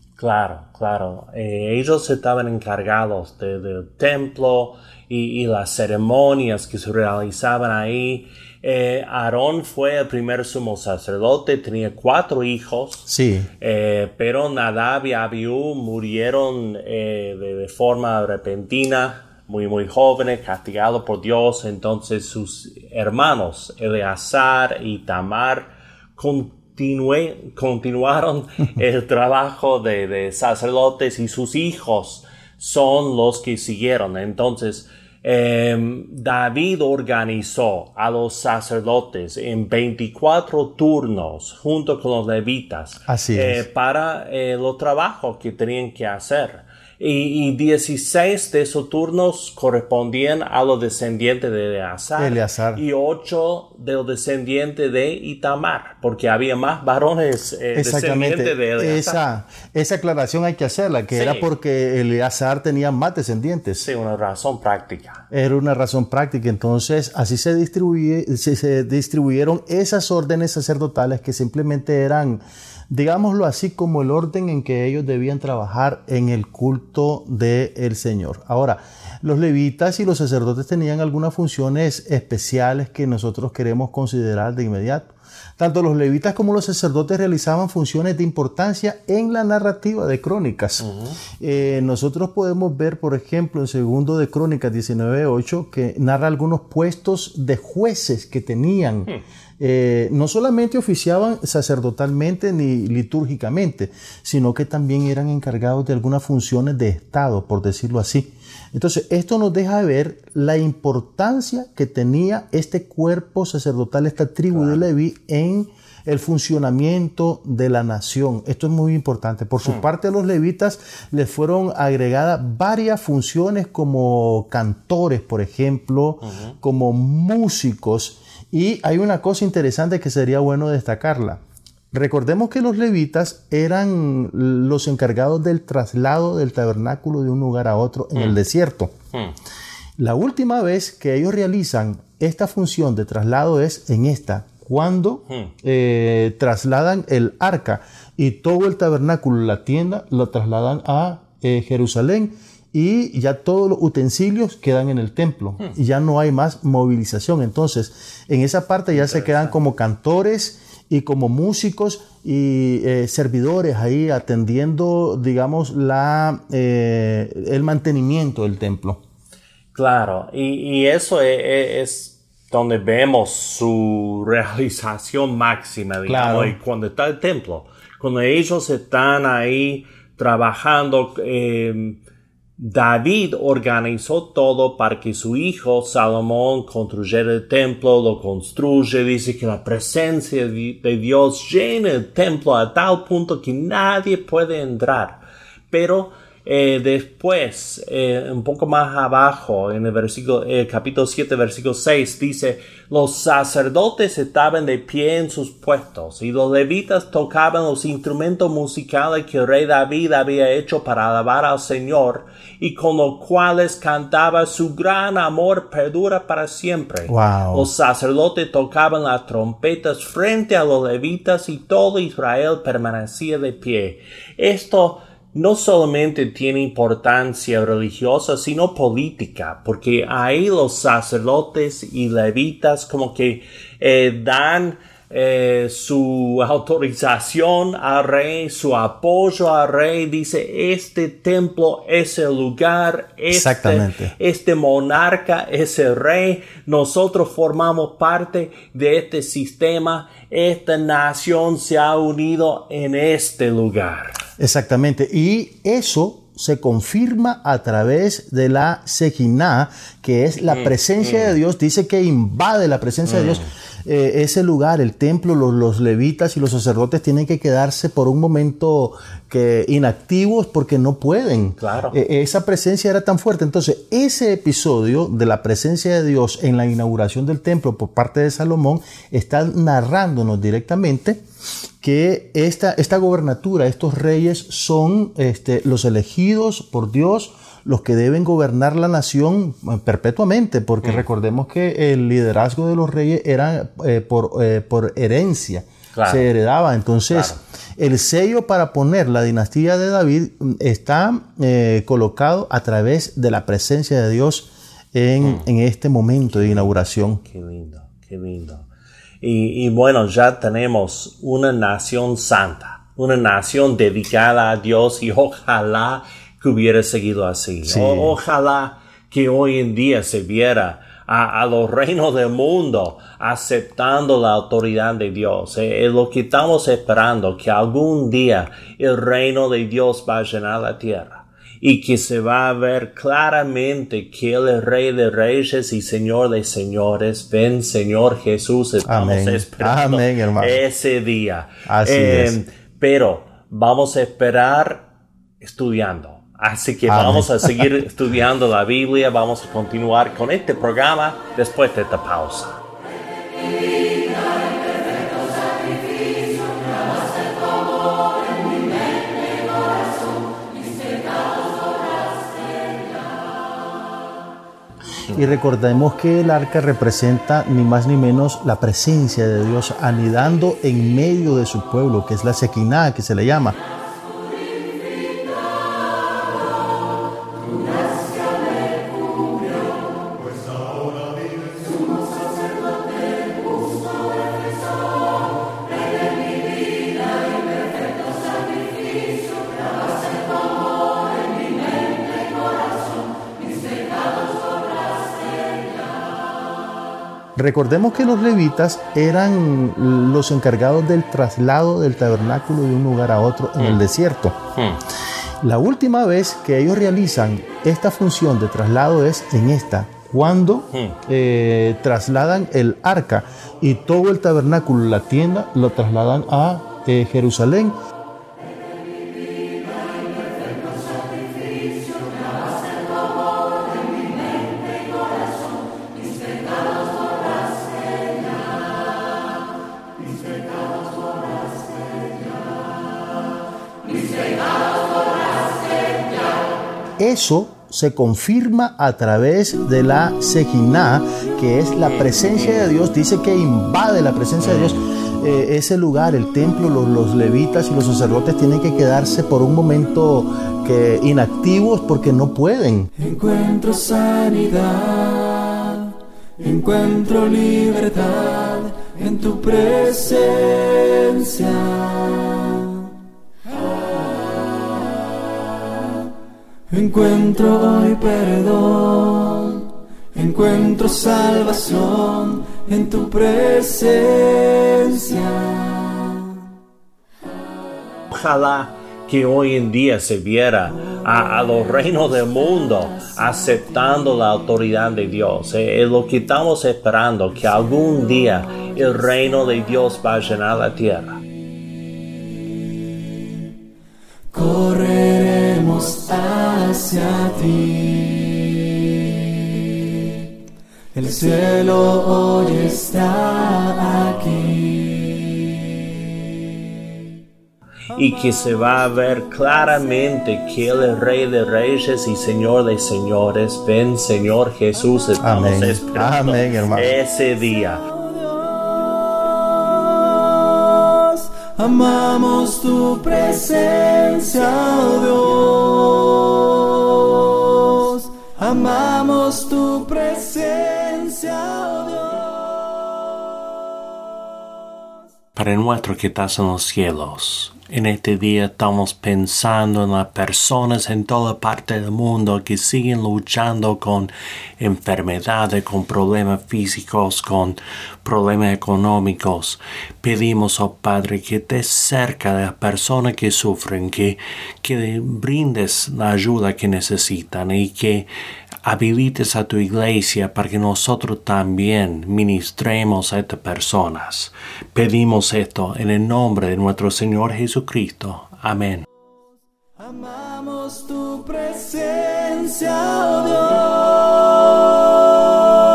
Claro, claro. Eh, ellos estaban encargados del templo y, y las ceremonias que se realizaban ahí. Eh, Aarón fue el primer sumo sacerdote, tenía cuatro hijos. Sí. Eh, pero Nadab y Abiú murieron eh, de, forma repentina, muy, muy jóvenes, castigados por Dios. Entonces sus hermanos, Eleazar y Tamar, continuaron el trabajo de, de sacerdotes y sus hijos son los que siguieron. Entonces, Em, David organizó a los sacerdotes en 24 turnos junto con los levitas eh, para eh, los trabajos que tenían que hacer y, y 16 de esos turnos correspondían a los descendientes de Eleazar, y 8 de los descendientes de Itamar, porque había más varones eh, descendientes de Eleazar. Esa, esa aclaración hay que hacerla, que era porque Eleazar tenía más descendientes. Sí, una razón práctica. Era una razón práctica, entonces así se, distribuye, se distribuyeron esas órdenes sacerdotales que simplemente eran digámoslo así, como el orden en que ellos debían trabajar en el culto del Señor. Ahora, los levitas y los sacerdotes tenían algunas funciones especiales que nosotros queremos considerar de inmediato. Tanto los levitas como los sacerdotes realizaban funciones de importancia en la narrativa de Crónicas. Eh, nosotros podemos ver, por ejemplo, en segundo de Crónicas 19.8, que narra algunos puestos de jueces que tenían. Hmm. Eh, no solamente oficiaban sacerdotalmente ni litúrgicamente, sino que también eran encargados de algunas funciones de Estado, por decirlo así. Entonces, esto nos deja ver la importancia que tenía este cuerpo sacerdotal, esta tribu de Leví, en el funcionamiento de la nación. Esto es muy importante. Por su mm. parte, a los levitas les fueron agregadas varias funciones como cantores, por ejemplo, como músicos. Y hay una cosa interesante que sería bueno destacarla. Recordemos que los levitas eran los encargados del traslado del tabernáculo de un lugar a otro en el mm. desierto. Mm. La última vez que ellos realizan esta función de traslado es en esta, cuando hmm. eh, trasladan el arca y todo el tabernáculo, la tienda, lo trasladan a eh, Jerusalén y ya todos los utensilios quedan en el templo hmm. y ya no hay más movilización. Entonces, en esa parte ya se quedan como cantores y como músicos y eh, servidores ahí atendiendo, digamos, la, el mantenimiento del templo. Claro, y, eso es donde vemos su realización máxima, digamos, y cuando está el templo, cuando ellos están ahí trabajando, em, David organizó todo para que su hijo Salomón construyera el templo, lo construye, dice que la presencia de Dios llena el templo a tal punto que nadie puede entrar. Pero eh, después, eh, un poco más abajo, en el versículo, eh, capítulo 7, versículo 6, dice, los sacerdotes estaban de pie en sus puestos y los levitas tocaban los instrumentos musicales que el rey David había hecho para alabar al Señor y con los cuales cantaba su gran amor perdura para siempre. Los sacerdotes tocaban las trompetas frente a los levitas y todo Israel permanecía de pie. Esto no solamente tiene importancia religiosa, sino política, porque ahí los sacerdotes y levitas como que eh, dan eh, su autorización al rey, su apoyo al rey, dice, este templo es el lugar, este, este monarca es el rey, nosotros formamos parte de este sistema, esta nación se ha unido en este lugar. Exactamente. Y eso se confirma a través de la Sejiná, que es la mm, presencia de mm. Dios, dice que invade la presencia de Dios. Mm. Eh, ese lugar, el templo, los, levitas y los sacerdotes tienen que quedarse por un momento que inactivos porque no pueden. Claro. E, esa presencia era tan fuerte. Entonces, ese episodio de la presencia de Dios en la inauguración del templo por parte de Salomón está narrándonos directamente que esta, esta gobernatura, estos reyes son este, los elegidos por Dios, los que deben gobernar la nación eh, perpetuamente, porque mm. recordemos que el liderazgo de los reyes era eh, por, eh, por, herencia, se heredaba. Entonces, el sello para poner la dinastía de David mm, está colocado a través de la presencia de Dios en, mm. en este momento de inauguración. Qué lindo, qué lindo. Y, y, bueno, ya tenemos una nación santa, una nación dedicada a Dios y ojalá que hubiera seguido así. ojalá que hoy en día se viera a, los reinos del mundo aceptando la autoridad de Dios. Eh, lo que estamos esperando, que algún día el reino de Dios va a llenar la tierra y que se va a ver claramente que Él es Rey de Reyes y Señor de Señores. Ven, Señor Jesús, estamos esperando ese día. Así es. Eh, pero vamos a esperar estudiando Así que vamos a seguir estudiando la Biblia, vamos a continuar con este programa después de esta pausa. Y recordemos que el arca representa ni más ni menos la presencia de Dios anidando en medio de su pueblo, que es la sequiná, que se le llama. Recordemos que los levitas eran los encargados del traslado del tabernáculo de un lugar a otro en el desierto. La última vez que ellos realizan esta función de traslado es en esta, cuando eh, trasladan el arca y todo el tabernáculo, la tienda, lo trasladan a eh, Jerusalén Eso se confirma a través de la Sejiná, que es la presencia de Dios, dice que invade la presencia de Dios. Eh, ese lugar, el templo, los, levitas y los sacerdotes tienen que quedarse por un momento que inactivos porque no pueden. Encuentro sanidad, encuentro libertad en tu presencia. Encuentro hoy perdón, encuentro salvación en tu presencia. Ojalá que hoy en día se viera a, los reinos del mundo aceptando la autoridad de Dios. Eh, es lo que estamos esperando, que algún día el reino de Dios va a llenar la tierra. Hacia ti. El cielo hoy está aquí. Y que se va a ver claramente que Él es Rey de Reyes y Señor de Señores. Ven, Señor Jesús, estamos Amén. esperando Amén, hermano. ese día. Amamos tu presencia, oh Dios. Amamos tu presencia, oh Para nuestro que estás en los cielos, en este día estamos pensando en las personas en toda parte del mundo que siguen luchando con enfermedades, con problemas físicos, con problemas económicos. Pedimos, oh Padre, que estés cerca de las personas que sufren, que, que brindes la ayuda que necesitan y que habilites a tu iglesia para que nosotros también ministremos a estas personas. Pedimos esto en el nombre de nuestro Señor Jesucristo. Amén. Amamos tu presencia, oh